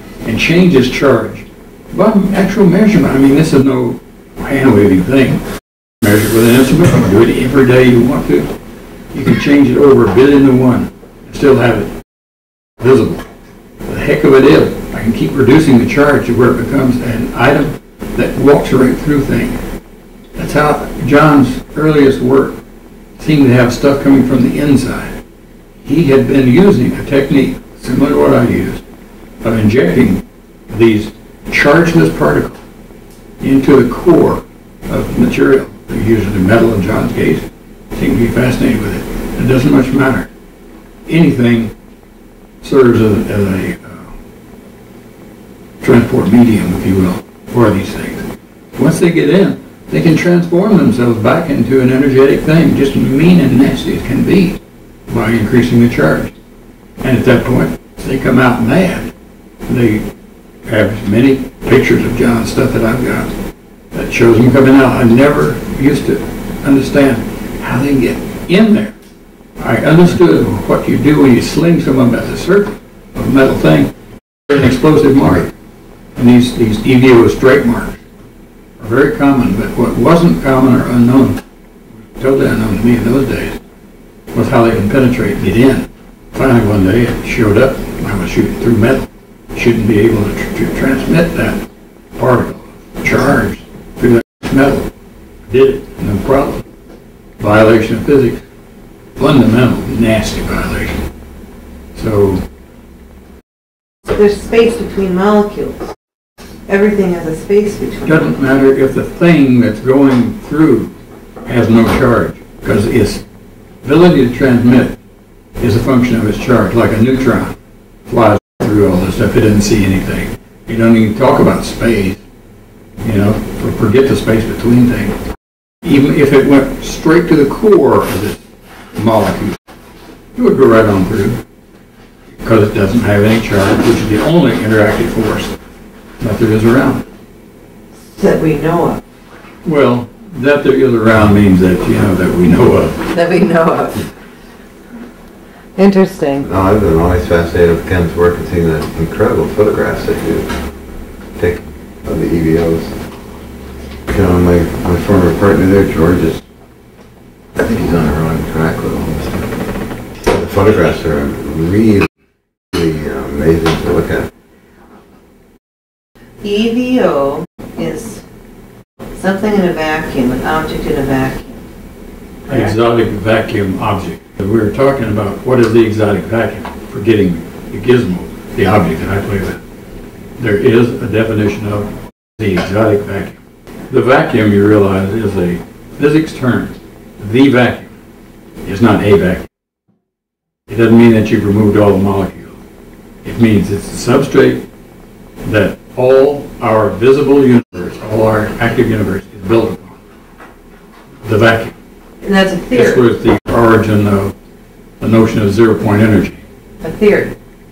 and change its charge. By actual measurement, I mean, this is no hand-waving thing. Measure it with an instrument, do it every day you want to. You can change it over a billion to one, and still have it visible. The heck of it is, I can keep reducing the charge to where it becomes an item that walks right through things. That's how John's earliest work seemed to have stuff coming from the inside. He had been using a technique similar to what I used of injecting these chargeless particles into the core of material. Usually metal in John's case. Seemed to be fascinated with it. It doesn't much matter. Anything serves as a, as a uh, transport medium, if you will, for these things. Once they get in, they can transform themselves back into an energetic thing, just mean and nasty as can be, by increasing the charge. And at that point, they come out mad. They have many pictures of John's stuff that I've got that shows them coming out. I never used to understand how they get in there. I understood what you do when you sling someone the circle a metal thing, an explosive mark. And these, these EVO strike marks are very common, but what wasn't common or unknown, totally unknown to me in those days, was how they can penetrate get in. Finally, one day, it showed up. I was shooting through metal. Shouldn't be able to, tr- to transmit that particle, charge through that metal. Did it, no problem. Violation of physics, fundamental, nasty violation. So, There's space between molecules. Everything has a space between. It. Doesn't matter if the thing that's going through has no charge, because its ability to transmit is a function of its charge, like a neutron flies through all this stuff, it doesn't see anything. You don't even talk about space, you know, for- forget the space between things. Even if it went straight to the core of this molecule, it would go right on through, because it doesn't have any charge, which is the only interactive force that there is around. That we know of. Well, that there is around means that, you know, that we know of. That we know of. Interesting. No, I've been always fascinated with Ken's work and seeing the incredible photographs that you take of the EVOs. You know, my, my former partner there, George, is, I think he's on the wrong track with all this stuff. The photographs are really, really amazing to look at. EVO is something in a vacuum, an object in a vacuum. An Exotic vacuum object. We were talking about what is the exotic vacuum, forgetting the gizmo, the object that I play with. There is a definition of the exotic vacuum. The vacuum, you realize, is a physics term. The vacuum is not a vacuum. It doesn't mean that you've removed all the molecules. It means it's the substrate that all our visible universe, all our active universe is built upon. The vacuum. And that's a This theory, was the origin of the notion of zero-point energy. a theory.